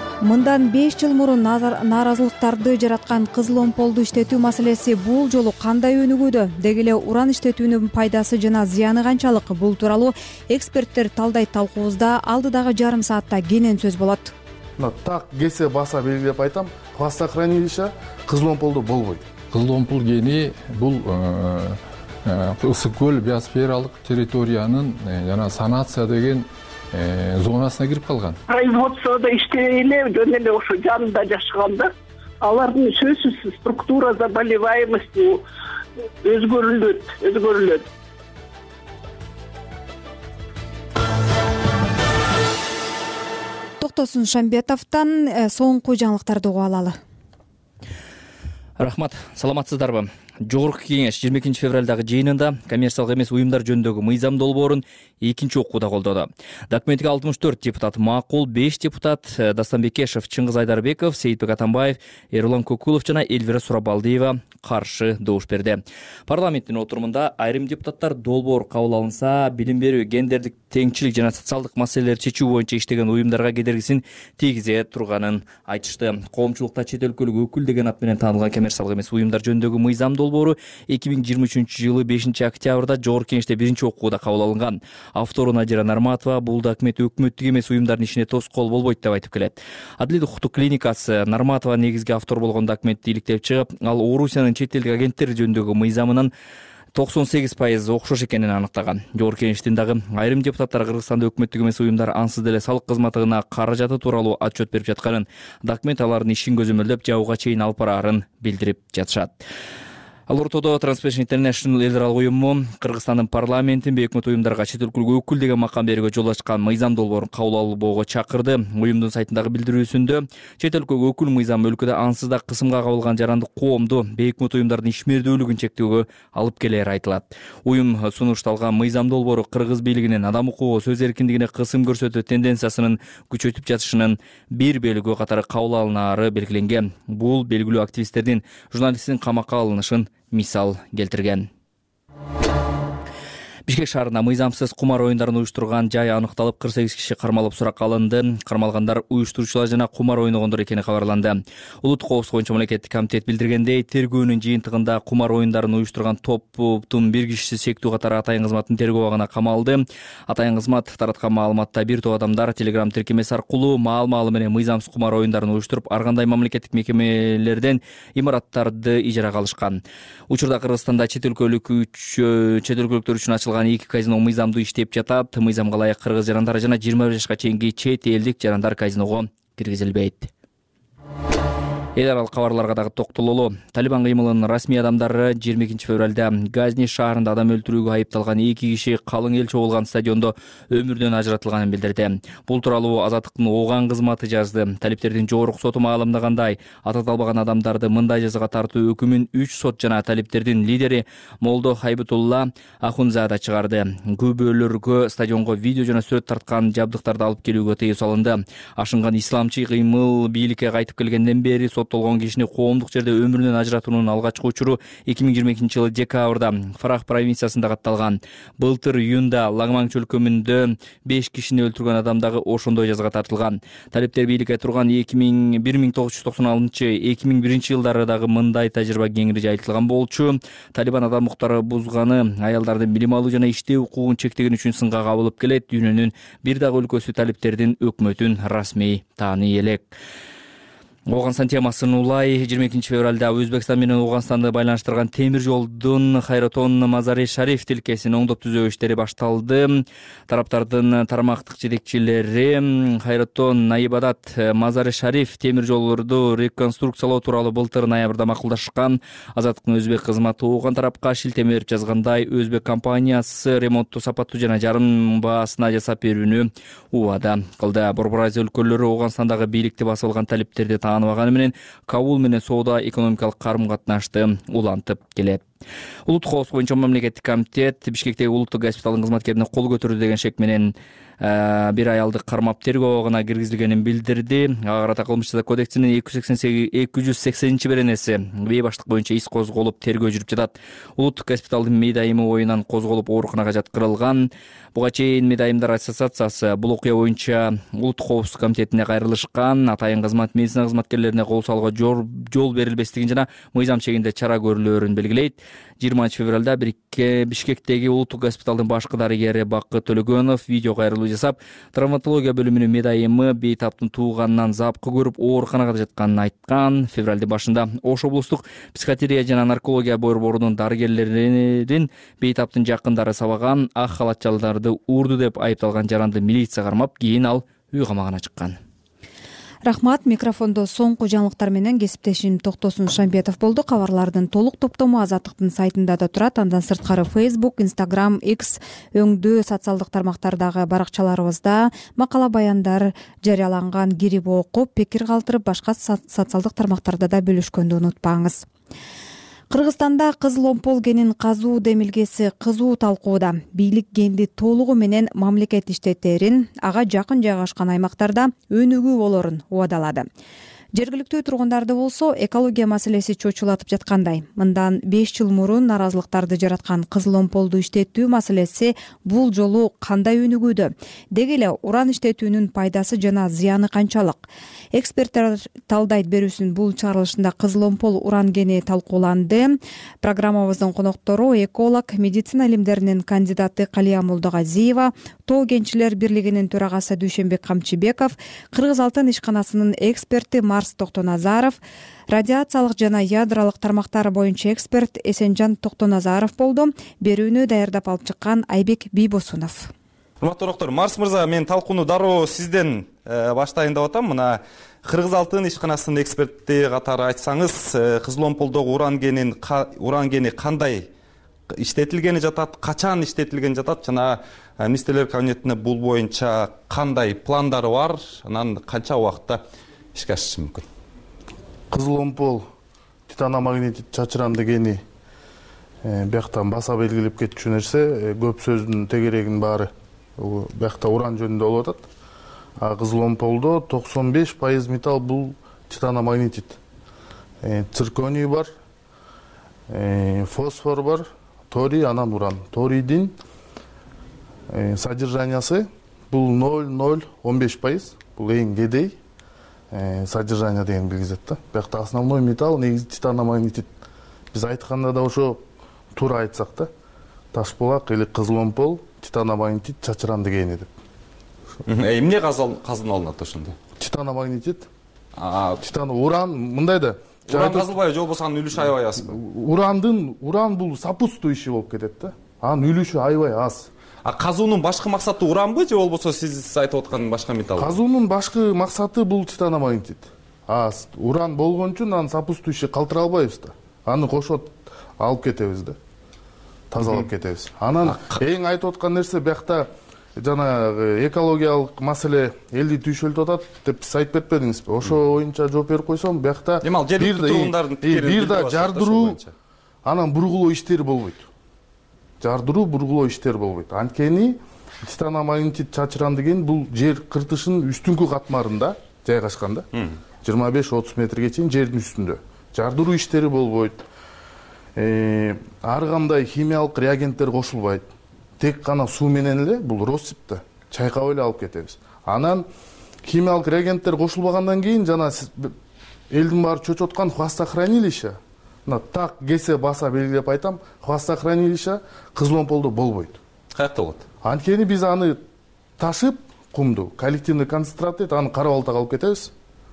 Мындан беш жыл мурун нааразылыктарды жараткан кызыл омполду иштетүү маселеси бул жолу кандай өнүгүүдө? Деги эле уран иштетүүнүн пайдасы жана зыяны канчалык? Бул тууралуу эксперттер талдайт талкуубузда алдыдагы жарым саатта кенен сөз болот. Мына так кесе баса белгилеп айтам хвостохранилище кызыл омполдо болбойт. Кызыл омпул кени бул э, ысык көл биосфералык территориянын э, жана санация деген зонасына кирип калган. Производстводо иштей эле жөн эле ошо жанында жашаганда алардын сөзсүз структура заболеваемости өзгөрүлөт өзгөрүлөт. Токтосун шамбетовдон соңку жаңылыктарды угуп алалы. Рахмат саламатсыздарбы жогорку кеңеш жыйырма экинчи февралдагы жыйынында коммерциялык эмес уюмдар жөнүндөгү мыйзам долбоорун экинчи окууда колдоду. Документке алтымыш төрт депутат макул беш депутат э, дастан бекешев чыңгыз айдарбеков сейитбек атамбаев эрулан көкулов жана элвира сурабалдиева каршы добуш берди парламенттин отурумунда айрым депутаттар долбоор кабыл алынса билим берүү гендердик теңчилик жана социалдык маселелерди чечүү боюнча иштеген уюмдарга кедергисин тийгизе турганын айтышты. Коомчулукта чет өлкөлүк өкүл деген ат менен таанылган коммерциялык эмес уюмдар жөнүндөгү мыйзам долбоору эки миң жыйырма үчүнчү жылы бешинчи октябрда жогорку кеңеште биринчи окууда кабыл алынган. Автору надира нарматова бул документ өкмөттүк эмес уюмдардын ишине тоскоол болбойт деп айтып келет. Адилет укуктук клиникасы нарматова негизги автор болгон документти иликтеп чыгып ал орусиянын чет элдик агенттери жөнүндөгү мыйзамынын токсон сегиз пайыз окшош экенин аныктаган. Жогорку кеңештин дагы айрым депутаттары кыргызстанда өкмөттүк эмес уюмдар ансыз деле салык кызматына каражаты тууралуу отчет берип жатканын документ алардын ишин көзөмөлдөп жабууга чейин алып бараарын билдирип жатышат ал ортодо transparency international эл аралык уюму кыргызстандын парламентин өкмөт уюмдарга чет өлкөлүк өкүл деген макам берүүгө жол ачкан мыйзам долбоорун кабыл албоого чакырды. Уюмдун сайтындагы билдирүүсүндө чет өлкөгө өкүл мыйзам өлкөдө ансыз да кысымга кабылган жарандык коомду бейөкмөт уюмдардын ишмердүүлүгүн чектөөгө алып келери айтылат. Уюм сунушталган мыйзам долбоору кыргыз бийлигинин адам укугу сөз эркиндигине кысым көрсөтүү тенденциясынын күчөтүп жатышынын бир бөлүгү катары кабыл алынаары белгиленген. Бул белгилүү активисттердин журналисттин камакка алынышын мисал келтирген бишкек шаарында мыйзамсыз кумар оюндарын уюштурган жай аныкталып кырк сегиз киши кармалып суракка алынды. Кармалгандар уюштуруучулар жана кумар ойногондор экени кабарланды. Улуттук коопсуздук боюнча мамлекеттик комитет билдиргендей тергөөнүн жыйынтыгында кумар оюндарын уюштурган топтун бир кишиси сектүү катары атайын кызматтын тергөө абагына камалды атайын кызмат тараткан маалыматта бир топ адамдар телеграм тиркемеси аркылуу маал маалы менен мыйзамсыз кумар оюндарын уюштуруп ар кандай мамлекеттик мекемелерден имараттарды ижарага алышкан. Учурда кыргызстанда чет өлкөлүк чет өлкөлүктөр үчүн ачылган эки казино мыйзамдуу иштеп жатат. Мыйзамга ылайык кыргыз жарандары жана жыйырма бир жашка чейинки чет элдик жарандар казиного киргизилбейт эл аралык кабарларга дагы токтололу. Талибан кыймылынын расмий адамдары жыйырма экинчи февралда газни шаарында адам өлтүрүүгө айыпталган эки киши калың эл чогулган стадиондо өмүрдөн ажыратылганын билдирди. Бул тууралуу азаттыктын оган кызматы жазды. Талиптердин жогорку соту маалымдагандай ататалбаган адамдарды мындай жазага тартуу өкүмүн үч сот жана талиптердин лидери молдо хайбытулла ахунзада чыгарды. Күбөлөргө стадионго видео жана сүрөт тарткан жабдыктарды алып келүүгө тыюу салынды. Ашынган исламчый кыймыл бийликке кайтып келгенден бери соттолгон кишини коомдук жерде өмүрүнөн ажыратуунун алгачкы учуру эки миң жыйырма экинчи жылы декабрда фрах провинциясында катталган. Былтыр июнда лагман чөлкөмүндө беш кишини өлтүргөн адам дагы ошондой жазага тартылган. Талиптер бийликке турган эки миң бир миң тогуз жүз токсон алтынчы эки миң биринчи жылдары дагы мындай тажрыйба кеңири жайылтылган болчу. Талибан адам укуктары бузганы аялдардын билим алуу жана иштөө укугун чектеген үчүн сынга кабылып келет. Дүйнөнүн бир дагы өлкөсү талиптердин өкмөтүн расмий тааный элек ооганстан темасын улай жыйырма экинчи февралда өзбекстан менен ооганстанды байланыштырган темир жолдун хайратон мазари шариф тилкесин оңдоп түзөө иштери башталды. Тараптардын тармактык жетекчилери хайратон наибадат мазари шариф темир жолдорду реконструкциялоо тууралуу былтыр ноябрда макулдашкан. Азаттыктын өзбек кызматы ооган тарапка шилтеме берип жазгандай өзбек компаниясы ремонтту сапаттуу жана жарым баасына жасап берүүнү убада кылды. Борбор азия өлкөлөрү ооганстандагы бийликти басып алган талиптерди тааныбаганы менен кабул менен соода экономикалык карым катнашты улантып келет улуттук коопсуздук боюнча мамлекеттик комитет бишкектеги улуттук госпиталдын кызматкерине кол көтөрдү деген шек менен Э, бир аялды кармап тергөө абагына киргизилгенин билдирди. Ага карата кылмыш жаза кодексинин эки жүз сексен сегиз эки жүз сексенинчи беренеси бейбаштык боюнча ис козголуп тергөө жүрүп жатат. Улуттук госпиталдын миң айымы оюнан козголуп ооруканага жаткырылган. Буга чейин миң айымдар ассоциациясы бул окуя боюнча улуттук коопсуздук комитетине кайрылышкан атайын кызмат медицина кызматкерлерине кол салууга жол берилбестигин жана мыйзам чегинде чара көрүлөөрүн белгилейт жыйырманчы февралда бишкектеги улуттук госпиталдын башкы дарыгери бакыт төлөгөнов видео кайрылуу жасап травматология бөлүмүнүн медайымы бейтаптын тууганынан запкы көрүп ооруканага жатканын айткан. Февралдын башында ош облустук психиатрия жана наркология борборунун дарыгерлерин бейтаптын жакындары сабаган ак халатчаларды урду деп айыпталган жаранды милиция кармап кийин ал үй камагына чыккан рахмат микрофондо соңку жаңылыктар менен кесиптешим токтосун шамбетов болду. Кабарлардын толук топтому азаттыктын сайтында да турат. Андан сырткары фейсбук инстаграм x өңдүү социалдык тармактардагы баракчаларыбызда макала баяндар жарыяланган кирип окуп пикир калтырып башка социалдык тармактарда да бөлүшкөндү унутпаңыз кыргызстанда кызыл омпол кенин казуу демилгеси кызуу талкууда. Бийлик кенди толугу менен мамлекет иштетерин ага жакын жайгашкан аймактарда өнүгүү болорун убадалады жергиликтүү тургундарды болсо экология маселеси чочулатып жаткандай. Мындан беш жыл мурун нааразылыктарды жараткан кызыл омполду иштетүү маселеси бул жолу кандай өнүгүүдө? Деги эле уран иштетүүнүн пайдасы жана зыяны канчалык? Эксперттер талдайт берүүсүнүн бул чыгарылышында кызыл омпол уран кени талкууланды. Программабыздын коноктору эколог медицина илимдеринин кандидаты калия молдогазиева тоо кенчилер бирлигинин төрагасы дүйшөнбек камчыбеков кыргыз алтын ишканасынын эксперти марс токтоназаров радиациялык жана ядролук тармактар боюнча эксперт эсенжан токтоназаров болду. Берүүнү даярдап алып чыккан айбек бийбосунов урматтуу уроктор марс мырза мен талкууну дароо сизден э, баштайын деп атам. Мына кыргыз алтын ишканасынын эксперти катары айтсаңыз э, кызыл омполдогу уран кенин уран кени кандай иштетилгени жатат качан иштетилгени жатат жана э, министрлер кабинетине бул боюнча кандай пландары бар анан канча убакытта ишке ашышы мүмкүн. Кызыл омпол титаномагнетит чачыранды кени э, бияктан баса белгилеп кетчү нерсе э, көп сөздүн тегерегинин баары биякта уран жөнүндө болуп атат. А кызыл омполдо токсон беш пайыз металл бул титаномагнетит э, цирконий бар фосфор бар торий анан уран. Торийдин содержаниясы бул ноль ноль он беш пайыз бул эң кедей содержание деген билгизет да. Биякта основной металл негизи титаномагнетит биз айтканда да ошо туура айтсак да таш булак или кызыл омпол титаномагнетит чачыранды кени деп э, эмне казылып алынат ошондо? Титаномагнетит титан уран мындай да. Уран казылбайбы же болбосо анын үлүшү аябай азбы урандын уран бул сопутствующий болуп кетет да. Анын үлүшү аябай аз а казуунун башкы максаты уранбы же болбосо сиз айтып аткан башка металл казуунун башкы максаты бул титаномагнетит а уран болгон үчүн анын сопутствующий калтыра албайбыз да. Аны кошот алып кетебиз да. Тазалап кетебиз. Анан эң айтып аткан нерсе биякта жанагы экологиялык маселе элди түйшөлтүп атат деп сиз айтып кетпедиңизби ошо боюнча жооп берип койсом биякта эми ал жергиликтүү тургундардын пикири бир да жардыруу анан бургулоо иштери болбойт жардыруу бургулоо иштери болбойт. Анткени титаномагнетит чачыранды кен бул жер кыртышынын үстүңкү катмарында жайгашкан да. Жыйырма беш отуз метрге чейин жердин үстүндө. Жардыруу иштери болбойт. Э, ар кандай химиялык реагенттер кошулбайт. Тек гана суу менен эле бул россыпь да чайкап эле алып кетебиз. Анан химиялык реагенттер кошулбагандан кийин жана элдин баары чочуп аткан хвостохранилище мына так кесе баса белгилеп айтам хвостохранилище кызыл омполдо болбойт. Каякта болот анткени биз аны ташып кумду коллективный концентрат дейт аны кара балтага алып кетебиз.